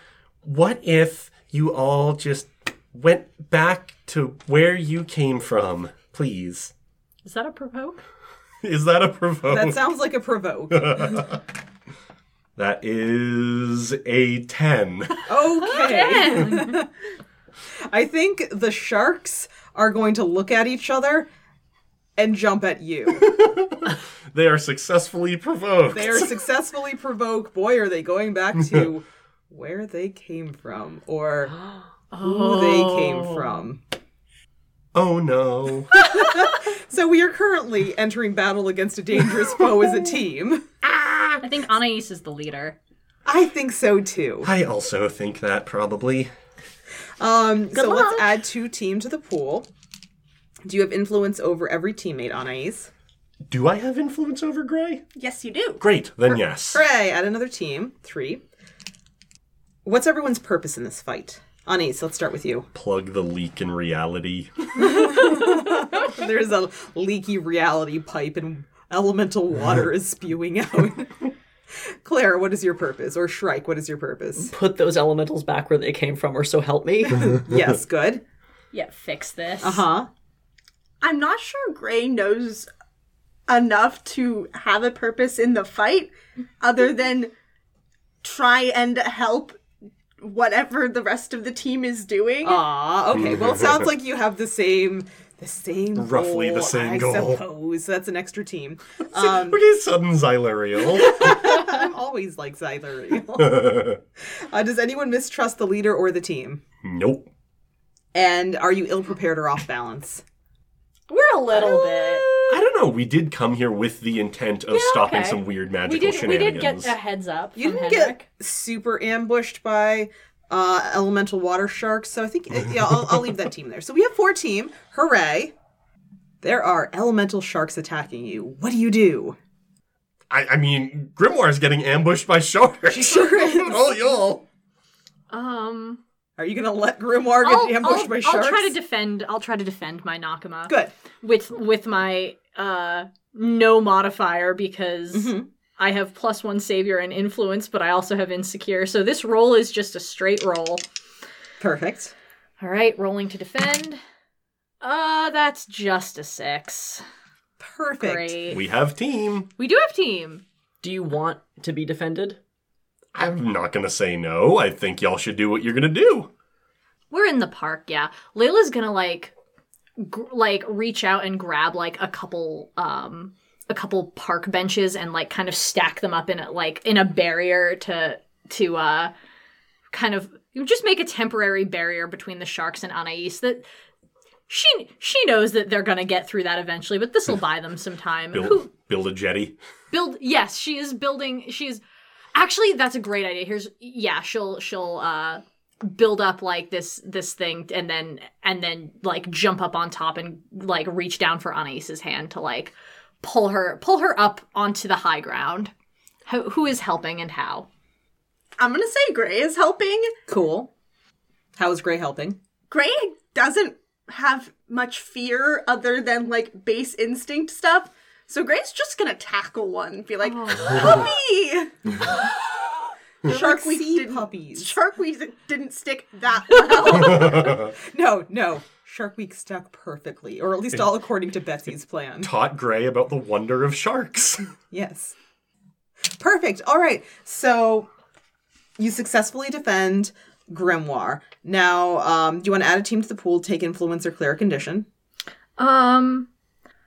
what if you all just went back to where you came from please Is that a provoke? is that a provoke That sounds like a provoke. That is a 10. Okay. I think the sharks are going to look at each other and jump at you. they are successfully provoked. They are successfully provoked. Boy, are they going back to where they came from or who they came from. Oh no. So we are currently entering battle against a dangerous foe as a team. I think Anais is the leader. I think so too. I also think that probably. Um, so luck. let's add two team to the pool. Do you have influence over every teammate, Anais? Do I have influence over Gray? Yes, you do. Great, then yes. Hooray! Add another team. Three. What's everyone's purpose in this fight? Anais, let's start with you. Plug the leak in reality. There's a leaky reality pipe and elemental water is spewing out. Claire, what is your purpose? Or Shrike, what is your purpose? Put those elementals back where they came from, or so help me. yes, good. Yeah, fix this. Uh huh. I'm not sure Gray knows enough to have a purpose in the fight other than try and help whatever the rest of the team is doing. Oh. Aw, okay. Well, it sounds like you have the same, the same, Roughly the goal, same I goal. suppose so that's an extra team. Um, okay, sudden Xylarial. I'm always like Zyler. uh, does anyone mistrust the leader or the team? nope. And are you ill prepared or off balance? We're a little bit. I don't know. We did come here with the intent of stopping okay. some weird We magical did. We did shenanigans. get a heads up. You from didn't Henrik. get super ambushed by uh, elemental water sharks, so I think uh, yeah, I'll, I'll leave that team there. So we have four team. Hooray! There are elemental sharks attacking you. What do you do? I, I mean, Grimoire's getting ambushed by sharks. Sure is. oh, y'all. Um, Are you gonna let Grimoire get I'll, ambushed I'll- by I'll sharks? try to defend. I'll try to defend my Nakama. Good. with with my uh no modifier because Mm-hmm. I have plus one savior and influence, but I also have insecure. So this roll is just a straight roll. Perfect. All right, rolling to defend. Uh, that's just a six. Perfect. Great. We, We have team. do have team. Do you want to be defended? I'm not going to say no. I think y'all should do what you're going to do. We're in the park. Yeah, Layla's gonna like, gr- like reach out and grab like a couple um a couple park benches and like kind of stack them up in a like in a barrier to to uh kind of you just make a temporary barrier between the sharks and Anais that she she knows that they're gonna get through that eventually, but this will buy them some time. Who- Build, build a jetty. build yes she is building she's actually that's a great idea here's yeah she'll she'll uh build up like this this thing and then and then like jump up on top and like reach down for anais's hand to like pull her pull her up onto the high ground Ho- who is helping and how I'm gonna say Gray is helping. Cool. How is Gray helping? Gray doesn't have much fear other than like base instinct stuff. So Gray's just gonna tackle one, and be like, "Puppy!" Shark like Week sea didn't, puppies. Shark Week didn't stick that well. No, no. Shark Week stuck perfectly, or at least all according to Betsy's plan. Taught Gray about the wonder of sharks. Yes. Perfect. All right. So you successfully defend Grimoire. Now, um, do you want to add a team to the pool, take influence, or clear a condition? um